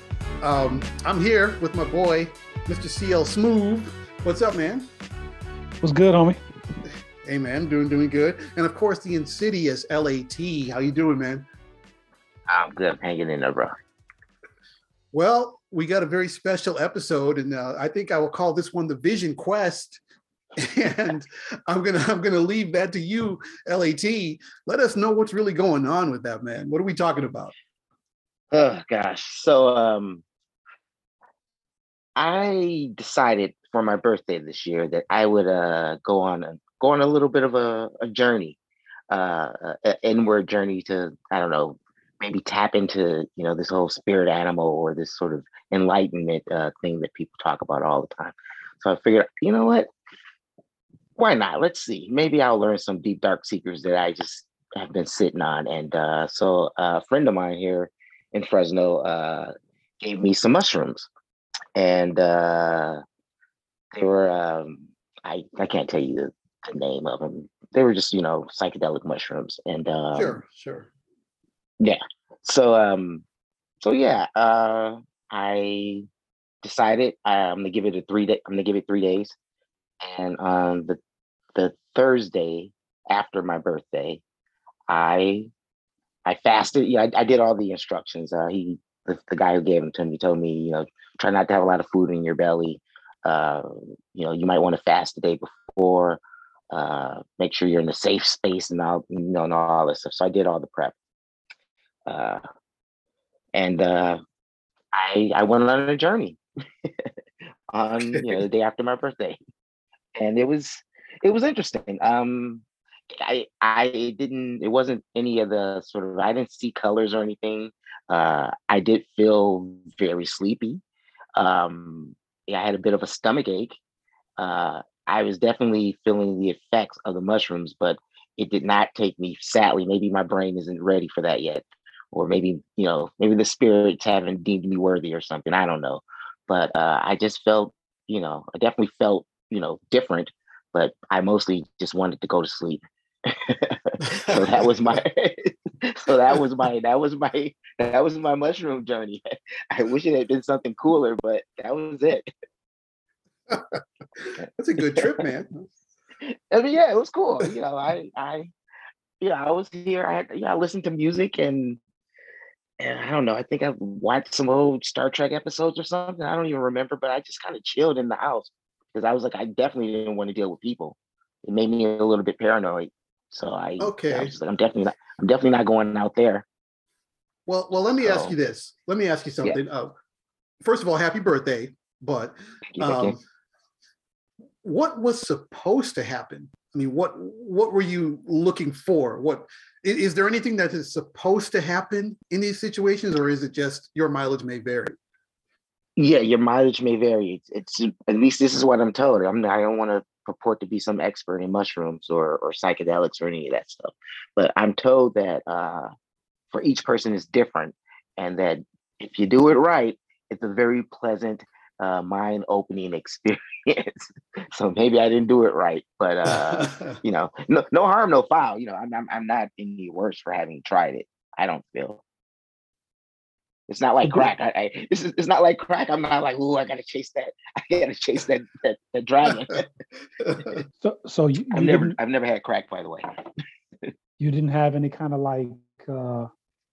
Um, I'm here with my boy, Mr. CL Smooth. What's up, man? What's good, homie? Hey, man, doing doing good. And of course, the insidious LAT. How you doing, man? I'm good. hanging in there, bro. Well, we got a very special episode, and uh, I think I will call this one the Vision Quest. and I'm gonna I'm gonna leave that to you, LAT. Let us know what's really going on with that, man. What are we talking about? Oh gosh. So um I decided for my birthday this year that I would uh go on a go on a little bit of a, a journey, uh an inward journey to, I don't know, maybe tap into, you know, this whole spirit animal or this sort of enlightenment uh thing that people talk about all the time. So I figured, you know what? Why not? Let's see. Maybe I'll learn some deep dark secrets that I just have been sitting on. And uh, so a friend of mine here in Fresno uh, gave me some mushrooms, and uh, they were um, I I can't tell you the, the, name of them. They were just you know psychedelic mushrooms, and um, sure, sure, yeah. So um, so yeah, uh, I decided I'm gonna give it a three day. I'm gonna give it three days and on the the Thursday after my birthday, I I fasted. Yeah, I, I did all the instructions. Uh, he the, the guy who gave them to me told me, you know, try not to have a lot of food in your belly. Uh, you know, you might want to fast the day before. Uh, make sure you're in a safe space and all, you know, and all this stuff. So I did all the prep. Uh, and uh, I I went on a journey on you know the day after my birthday and it was it was interesting. Um, I I didn't. It wasn't any of the sort of. I didn't see colors or anything. Uh, I did feel very sleepy. Um, yeah, I had a bit of a stomach ache. Uh, I was definitely feeling the effects of the mushrooms, but it did not take me. Sadly, maybe my brain isn't ready for that yet, or maybe you know, maybe the spirits haven't deemed me worthy or something. I don't know, but uh, I just felt, you know, I definitely felt you know, different, but I mostly just wanted to go to sleep. so that was my so that was my that was my that was my mushroom journey. I wish it had been something cooler, but that was it. That's a good trip, man. I mean, yeah, it was cool. You know, I I yeah, I was here. I yeah, I listened to music and and I don't know. I think I watched some old Star Trek episodes or something. I don't even remember, but I just kind of chilled in the house because I was like, I definitely didn't want to deal with people. It made me a little bit paranoid. So I okay. I was like, I'm definitely not. I'm definitely not going out there. Well, well, let me so, ask you this. Let me ask you something. Yeah. Uh, first of all, happy birthday! But um, what was supposed to happen? I mean, what what were you looking for? What is, is there anything that is supposed to happen in these situations, or is it just your mileage may vary? Yeah, your mileage may vary. It's, it's at least this is what I'm told. I'm I don't want to purport to be some expert in mushrooms or or psychedelics or any of that stuff, but I'm told that uh, for each person is different, and that if you do it right, it's a very pleasant, uh, mind-opening experience. so maybe I didn't do it right, but uh, you know, no no harm, no foul. You know, I'm I'm, I'm not any worse for having tried it. I don't feel. It's not like crack. I, I this is it's not like crack. I'm not like, oh, I gotta chase that. I gotta chase that that, that dragon. so so you, I've never I've never had crack, by the way. you didn't have any kind of like uh